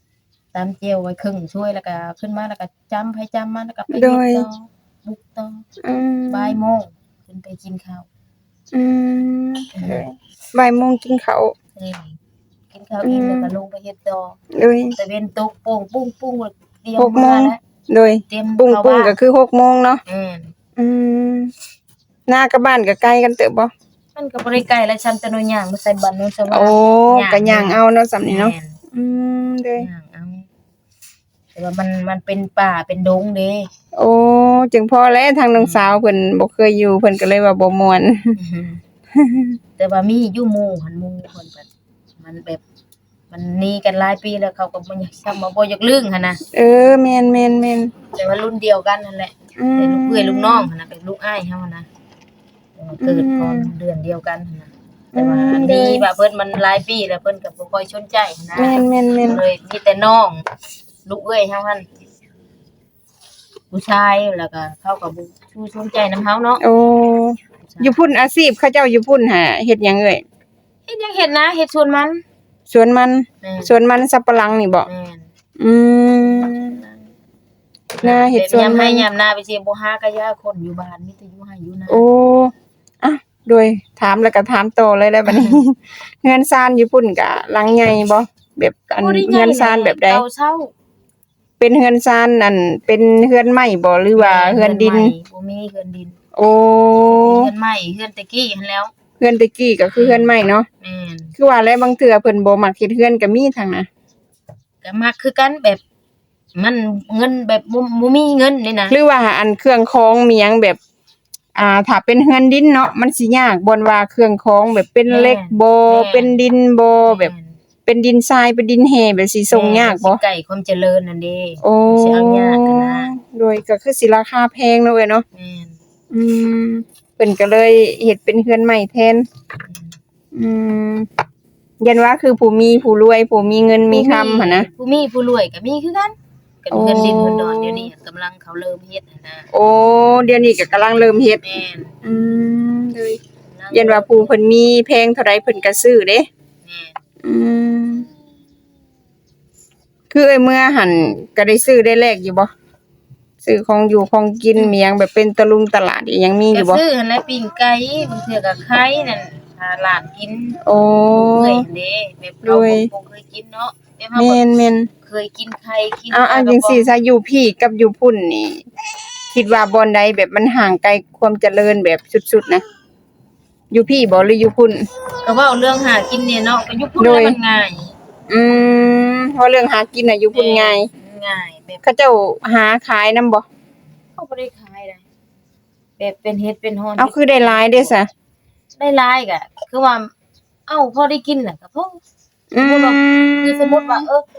ตามเจียวไว้ครึ่งช่วยแล้วก็ขึ้นมาแล้วก็จำให้จำมาแล้วก็ไปเฮ็ดต่อบุกต่ออืมบ่ายโมงขึ้นไปกินข้าว อืมบ่ายโมงกินข้าวเออกินข้าวอิ่มแล้วก็ลงไปเฮ็ดต่อ โดยแต่เว้นตกโป่งปุ้งปุ้งเตรียมหกโมมาง แล้ว โดยเตรียมปุ้งเข้าปุ้งบ้านก็คือหกโมงเนาะอืมอืมหน้ากับบ้านก็ใกล้กันเติบบ่มันก็บ่ได้ไกลแล้วฉันแต่น้อยย่างมาใส่บันนู้นซะว่าโอ้ย่างก็ย่างเอาเนาะสำนี้เนาะแม่อืมเด้อย่างเอาแต่ว่ามันมันเป็นป่าเป็นดงเด้โอ้จึงพอแล้วทางน้องสาวเพิ่นบ่เคยอยู่เพิ่นก็เลยว่าบ่ม่วน แต่ว่ามีอยู่หมู่หันหมู่เพิ่นแบบมันแบบ มันหนีกันหลายปีแล้วเขาก็บ่อยากซ้ำบ่บ่อยากลึงหั่นน่ะเออแม่นแม่นแม่นแต่ว่ารุ่นเดียวกันนั่นแหละอืมเป็นลูกเอื้อยลูกน้องหั่นน่ะเป็นลูกอ้ายเฮาหั่นน่ะแต่ว่าเกิดก่อนเดือนเดียวกันหั่นน่ะแต่ว่าดีว่าเพิ่นมันหลายปีแล้วเพิ่นก็บ่ค่อยสนใจหั่นนะแม่นแม่นแม่นเลยมีแต่น้อง ลูกเอ้ยเฮาหั่นผู้ชายแล้วก็เขาก็บ่ชูสนใจนํเฮาเนาะโอ้อยู่พุ่นอาชีพเขาเจ้าอยู่พุ่นหาเฮ็ดหยังเอ่ยเฮ็ดหยังเฮ็ดนะเฮ็ดสวนมัน สวนมัน แม่นสวนมันสับปะหลังนี่บ่แม่นอืมนาเฮ็ดสวนมันยามให้ยามนาไปสิบ่หากะยาคนอยู่บ้านมีแต่อยู่ให้อยู่นาโอ้อะโดยถามแล้วก็ถามต่อเลยแล้วบัดนี้เฮือนซานอยู่พุ่นก็หลังใหญ่บ่แบบอันบ่ได้ใหญ่เฮือนซานแบบใดเก่าเช่าเป็นเฮือนซานอันเป็นเฮือนไม้บ่หรือว่าเฮือนดินใหม่บ่มีเฮือนดิน โอ้ เฮือนใหม่เฮือนตะกี้หั่นแล้ว เฮือนตะกี้ก็คือเฮือนไม้เนาะแม่นคือว่าแล้วบางเทื่อเพิ่นบ่มักเฮ็ดเฮือนก็มีทางนะก็มักคือกันแบบ มันเงินแบบบ่บ่มีเงินนี่นะหรือว่าอันเครื่องของมีหยังแบบ อ่าถ้าเป็นเฮือนดินเนาะมันสิยากบ่นว่าเครื่องของแบบเป็นเหล็กบ่เป็นดินบ่แบบเป็นดินทรายเป็นดินแห่แบบสิส่งยากบ่สิไก่ความเจริญนั่นเด้ โอ้สิเอายากกันนะ โดยก็คือสิราคาแพงเนาะเว้ยเนาะแม่นอืม เพิ่นก็เลยเฮ็ดเป็นเฮือนใหม่แทน อืมยันว่าคือผู้มีผู้รวยผู้มีเงินมีคำหั่นนะ ผู้มีผู้รวยก็มีคือกันกันโอ้เงินดินเงินดอนเดี๋ยวนี้กำลังเขาเริ่มเฮ็ดหั่นนะโอ้ เดี๋ยวนี้ก็กำลังเริ่มเฮ็ด แม่นอืมเลยยันว่าผู้เพิ่นมีแพงเท่าใดเพิ่นก็ซื้อเด้แม่นอืมคือไอ้เมื่อหันก็ได้ซื้อได้แลกอยู่บ่ ซื้อของอยู่ของกินเมียงแบบเป็นตะลุงตลาดอีหยังมีอยู่ก็บ่ซื้อหั่นแหละปิ้งไก่บางเทื่อก็ไข่นั่นหาหลานกินโอ้เคยเด้แบบเราโดยบ่เคยกินเนาะแบบเฮาแม่บ่นแม่นเคยกินไข่กินเอาเอาจังซี่ซะอยู่พี่กับอยู่พุ่นนี่ คิดว่าบ่อนใดแบบมันห่างไกลความเจริญแบบสุดๆนะ อยู่พี่บ่หรืออยู่พุ่น ก็เว้าเรื่องหากินเนี่ยเนาะก็อยู่พุ่นโดแล้วย มันง่าย อืมเพราะเรื่องหากินน่ะอยู่พุ่นง่าย ง่ายแบบเขาเจ้าหาขายนํบ่เขาบ่ได้ขายได้แบบเป็นเฮ็ดเป็นฮอนเอาคือได้หลายเด้ซะได้หลายก็คือว่า เอ้าพอได้กินน่ะก็พออืมคือสมมุติว่าเออ